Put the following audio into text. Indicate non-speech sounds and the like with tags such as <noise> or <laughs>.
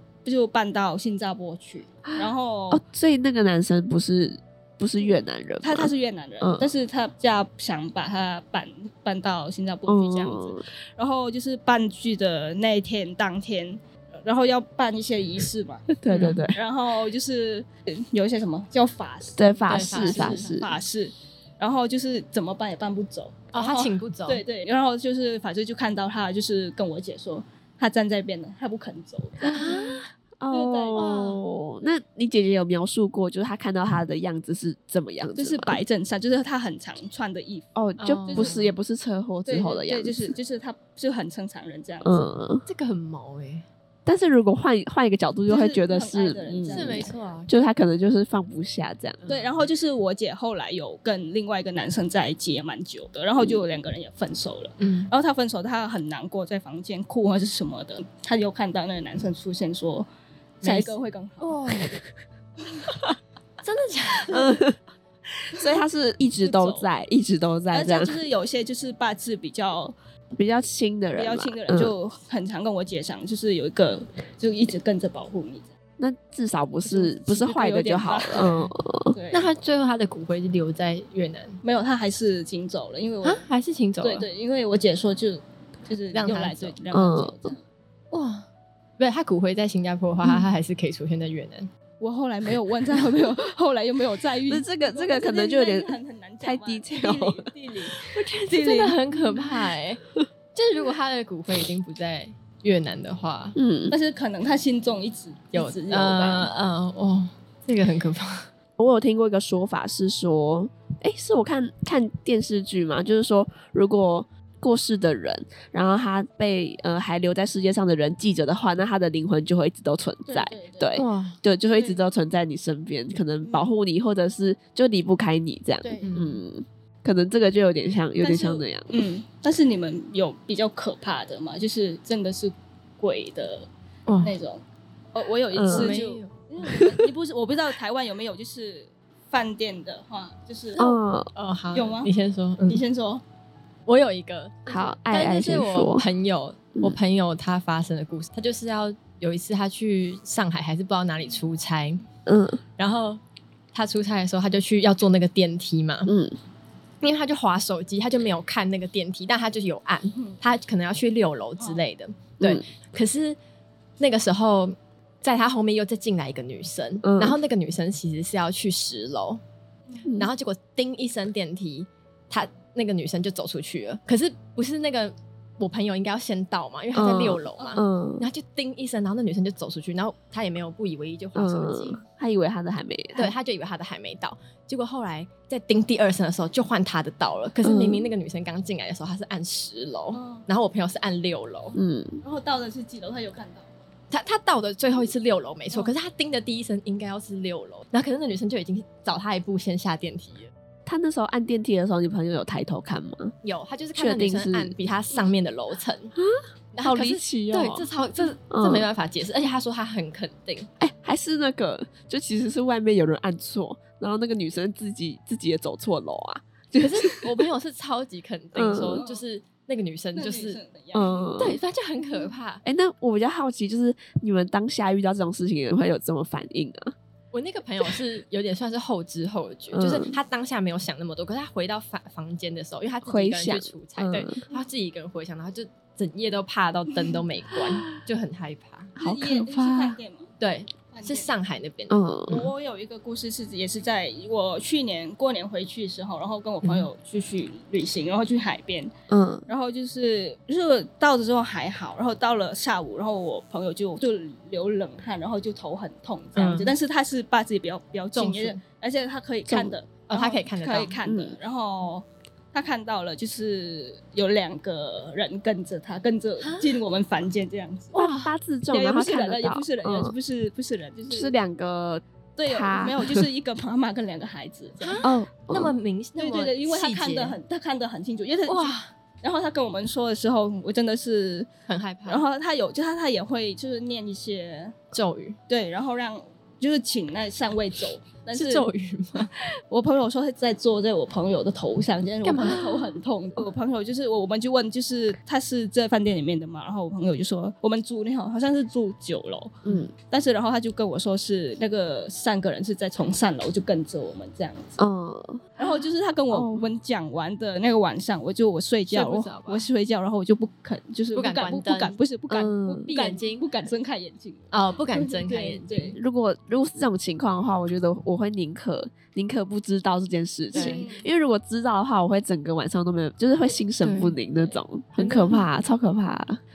就搬到新加坡去，然后哦，所以那个男生不是不是越南人吗，他他是越南人嗯，但是他家想把他搬搬到新加坡去这样子，嗯然后就是办剧的那一天当天，然后要办一些仪式 <laughs> 嘛，嗯对对对然后就是呃有一些什么叫法事，对法对式法法式式，法事，然后就是怎么办也办不走，哦，他请不走，对，对，然后就是法师就看到他，就是跟我姐说。他站在边的，他不肯走。哦，那你姐姐有描述过，就是她看到他的样子是怎么样子吗？就是白衬衫，就是他很常穿的衣服，哦，就哦不是也不是车祸之对后的样子，对，就是就是他就很正常人这样子。嗯。这个很毛哎，但是如果换换一个角度，就会觉得就是很爱的人嗯，这样是没错啊，就是他可能就是放不下 <laughs> 这样。 <laughs> 嗯对，然后就是我姐后来有跟另外一个男生在一起也蛮久的，然后就有两个人也分手了。嗯，然后她分手，她很难过，在房间哭啊或者是什么的。她有看到那个男生出现说，没事下一个会更好。哦，真的假的？所以他是一直都在，一直都在而这且样就。是有些就是八字比较比较轻的人比嘛，较轻的人，嗯、就很常跟我姐讲，就是有一个就一直跟着保护你。那至少不是不是就坏有的点就好了吧。嗯， <laughs> 对，那他最后他的骨灰是留在越南没有，她还是请走了，因为我啊，还是请走对了？对，因为我姐说就就是让用她来走对让她走嗯这样。哇，不是他骨灰在新加坡的话，他他还是可以出现在越 <laughs> 南。我后来没有问，再后没有，后来又没有再遇 <laughs> 那。这个这个可能就有点很很难讲太嘛 detail 了 <laughs> 地理，地理这真的很可怕欸哎、 <laughs> 就是如果他的骨灰已经不在越南 <laughs> 的话，嗯，但是可能他心中一直有一直有呃吧。呃哦，这个很可怕。我有听过一个说法是说，哎、是我看看电视剧嘛，就是说，如果过世的人，然后他被呃还留在世界上的人记着的话，那他的灵魂就会一直都存在，对对嗯对哇，对，就会一直都存在你身边，可能保护你，或者是就离不开你这样，对，嗯，嗯，可能这个就有点像，有点像那样，嗯，但是你们有比较可怕的吗？就是真的是鬼的哇，那种。哦，我有一我次没就， <laughs> 嗯有，你不是我不知道台湾有没有，就是饭店的话，就是嗯，哦，好，有吗你先说，嗯你，先说，我有一个，好，爱爱但是先是我说，朋友，嗯我朋友他发生的故事，他就是要有一次他去上海还是不知道哪里出差，嗯然后他出差的时候他就去要坐那个电梯嘛，嗯因为他就划手机，他就没有看那个电梯，但他就是有按，嗯他可能要去六楼之类的。对，嗯可是那个时候，在他后面又再进来一个女生，嗯然后那个女生其实是要去十楼，嗯然后结果叮一声电梯，她那个女生就走出去了。可是不是那个我朋友应该要先到嘛，因为她在嗯六楼嘛，嗯然后就叮一声，然后那女生就走出去，然后他也没有不以为意，就划手机。嗯，他以为他的还没，对，他就以为他的还没到，结果后来在叮第二声的时候，就换他的到了。可是明明那个女生刚进来的时候，她是按十楼，嗯然后我朋友是按六楼。嗯然后到的是几楼，他有看到，她她到的最后一次六楼没嗯错，可是她叮的第一声应该要是六楼，然后可是那女生就已经早她一步先下电梯了。他那时候按电梯的时候，你朋友有抬头看吗？有，她就是看到确女定生是嗯啊按比她上面的楼层，然好啊后可离是奇哦！对，这超这这嗯没办法解释，而且她说她很肯定，哎、还是那个，就其实是外面有人按错，然后那个女生自己自己也走错楼啊。可是我朋友是超级肯定说，嗯就是那个女生那女就是呃生怎样嗯，对，。反正就很可怕。哎、那我比较好奇，就是你们当下遇到这种事情，你们会有这么反应啊？我那个朋友 <laughs> 是有点算是后知后觉，嗯就是他当下没有想那么多，可是他回到房房间的时候，因为他自己一个回人想去出差，对嗯，他自己一个人回想，然后就整夜都怕到灯都没关，就很害怕。好是夜可是饭怕。店吗？对，饭是店上海那边的，嗯，哦我有一个故事是，也是在我去年过年回去的时候，然后跟我朋友出去旅行，然后去海边，嗯然后就是就是到的时候还好，然后到了下午，然后我朋友就就流冷汗，然后就头很痛这样子，嗯但是他是把自己比较比较近中暑就是而且他可以看的，哦然后他可以看得到可以看的嗯，然后。他看到了，就是有两个人跟着他，跟着进我们房间这样子。哇，八字重，也也然后不是看人得了，到也，不是人，也嗯不是不是人，就是就是两个对，他没有，就是一个妈妈跟两个孩子这样。哦，那么明，那对么对对，因为他细看节得很，他看得很清楚，因为他哇，然后他跟我们说的时候，我真的是，很害怕。然后他有，就他他也会就是念一些咒语对，然后让就是请那三位走，但是是咒语 <laughs> 吗？我朋友说他在坐在我朋友的头上，但是我干嘛朋友头很痛。我朋友就是我，我们就问，就是他是在饭店里面的嘛，然后我朋友就说我们住那好好像是住九楼，嗯但是然后他就跟我说是那个三个人是在从上楼就跟着我们这样子。嗯然后就是他跟我哦我们讲完的那个晚上，我就我睡觉，睡不着吧我我睡觉，然后我就不肯，就是不敢敢不关灯不敢，不是不敢嗯不闭不敢眼睛不敢睁开眼睛，哦，不敢睁开眼对睛。对如果如果是这种情况的话，我觉得我会宁可宁可不知道这件事情对，因为如果知道的话，我会整个晚上都没有，就是会心神不宁那种，很可怕，超可怕。